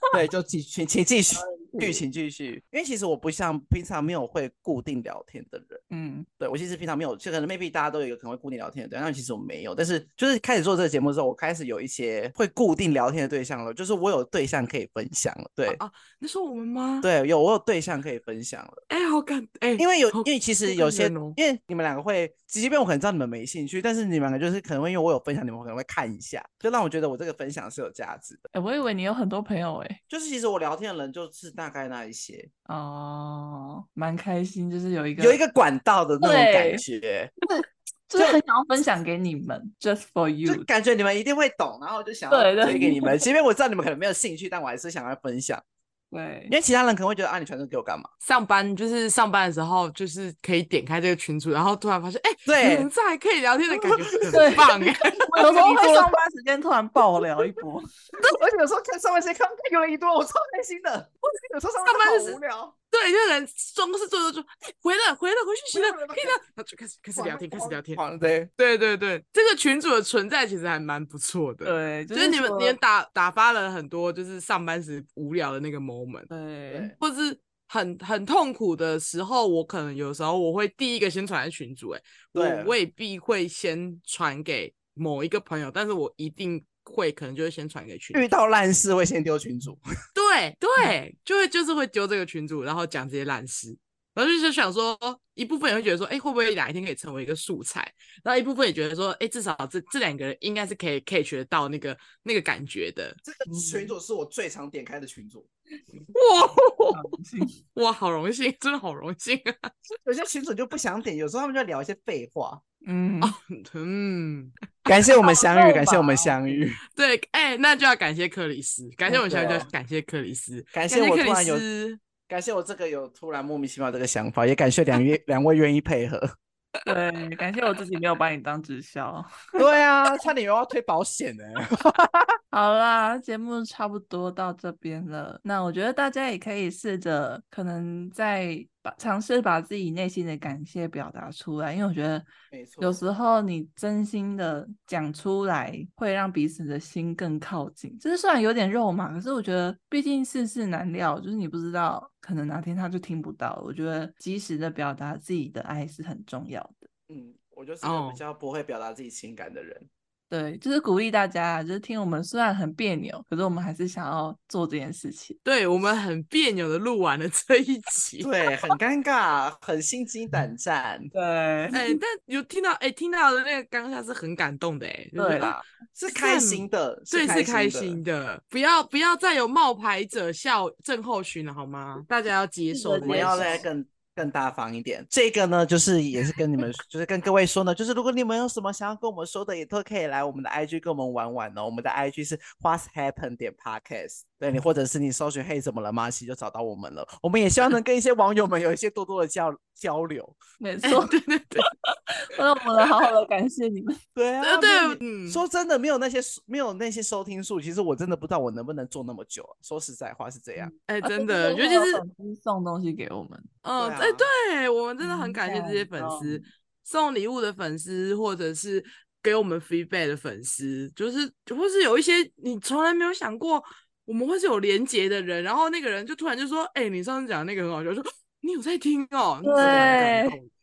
对，就继续，请继续，嗯 剧情继续。因为其实我不像平常没有会固定聊天的人，嗯，对我其实平常没有，就可能 maybe 大家都有一个可能会固定聊天的对象，但其实我没有。但是就是开始做这个节目之后，我开始有一些会固定聊天的对象了，就是我有对象可以分享了，对。啊你说我们吗？，对，有我有对象可以分享了，哎、好感哎、因为有，好因为其实感有些，人哦因为你们两个会，即便我可能知道你们没兴趣，但是你们两个就是可能会因为我有分享，你们可能会看一下，就让我觉得我这个分享是有价值的。哎、我以为你有很多朋友哎、就是其实我聊天的人就是大概那一些，哦，蛮开心，就是有一个有一个管道的那种对感觉，就是很想要分享给你们，just for 就 you，感觉你们一定会懂，啊然后我就想对要对推给你们。即便我知道你们可能没有兴趣，但我还是想要分 享，对因，为其他人可能会觉得啊，你传这个给我干嘛？上班就是上班的时候，就是可以点开这个群组，然后突然发现，哎、对你们在可以聊天的感 觉对很棒哎、我有时候你会做了上班时间突然爆聊一波，而且有时候看上半身看看有人一多，我超开心的。我 有时候上半上半身身好无 聊， 对，就人装是做做做，哎、回了回了，回讯息了，回了回了可以了，然后就开始开始哇聊那天，开始光聊天。好对，对对对，这个群组的存在其实还蛮不错的。，对，呃就就是你们说你们打打发了很多就是上班时无聊的那个 moment，对对或是很很痛苦的时候，我可能有时候我会第一个先传在群组、欸，对我未必会先传给某一个朋友，但是我一定会可能就会先传给群组遇到烂事会先丢群主，对嗯对，就会就是会丢这个群主，然后讲这些烂事，然后就是想说，一部分也会觉得说，哎，会不会哪一天可以成为一个素材？然后一部分也觉得说，哎，至少这这两个人应该是可以 catch 得到那个那个感觉的。这个 群主是我最常点开的群主。哇很幸 福哇，好荣幸，真的好荣幸啊！ 有些群主就不想点，有时候他们就聊一些废话。嗯，嗯，感谢我们 相好遇，肉感谢我麻们相遇，对，哎，那就要感谢克里斯，感谢我们小真姐，的就要感谢克里斯，嗯啊感谢谢我克突里然有斯。感谢我这个有突然莫名其妙这个想法，也感谢两 位两位愿意配合。对，感谢我自己没有把你当直销。 对啊，差点又要推保险呢、好啦，节目差不多到这边了。那我觉得大家也可以试着，可能在把尝试把自己内心的感谢表达出来，因为我觉得 没错有时候你真心的讲出来，会让彼此的心更靠近。就是虽然有点肉麻，可是我觉得毕竟世事难料，就是你不知道，可能哪天他就听不到了。我觉得及时的表达自己的爱是很重要的。嗯，我就是个哦比较不会表达自己情感的人。对，就是鼓励大家，啊就是听我们虽然很别扭，可是我们还是想要做这件事情。对我们很别扭的录完了这一集。 对，很尴尬，很心惊胆战。对，嗯哎、但有听到哎、听到的那个当下是很感动的哎、就是对啊 啦，是是开很心的，对，是开的心的，不要不要再有冒牌者效症候群了好吗？大家要接是受的这件我们也要事是再情更更大方一点。这个呢，就是也是跟你们， 就是跟各位说呢，就是如果你们有什么想要跟我们说的，也都可以来我们的 IG 跟我们玩玩哦。我们的 IG 是 What's Happen 点 Podcast，对你或者是你搜寻“嘿怎么了吗”，其实就找到我们了。我们也希望能跟一些网友们有一些多多的交交流。没哎错， 对对对，所以我们好好的感谢你们。对啊，对没有嗯你说真的，没有那些没有那些收听数，其实我真的不知道我能不能做那么久。啊说实在话是这样，哎、而且真的， 就会尤其有是粉丝送东西给我们，嗯，对哎、啊对我们真的很嗯感谢这些粉感丝动，送礼物的粉丝，或者是给我们 feedback 的粉丝，就是或是有一些你从来没有想过我们会是有连结的人，然后那个人就突然就说：“哎、你上次讲的那个很好笑。”我说 你有在听哦，真的对真很感动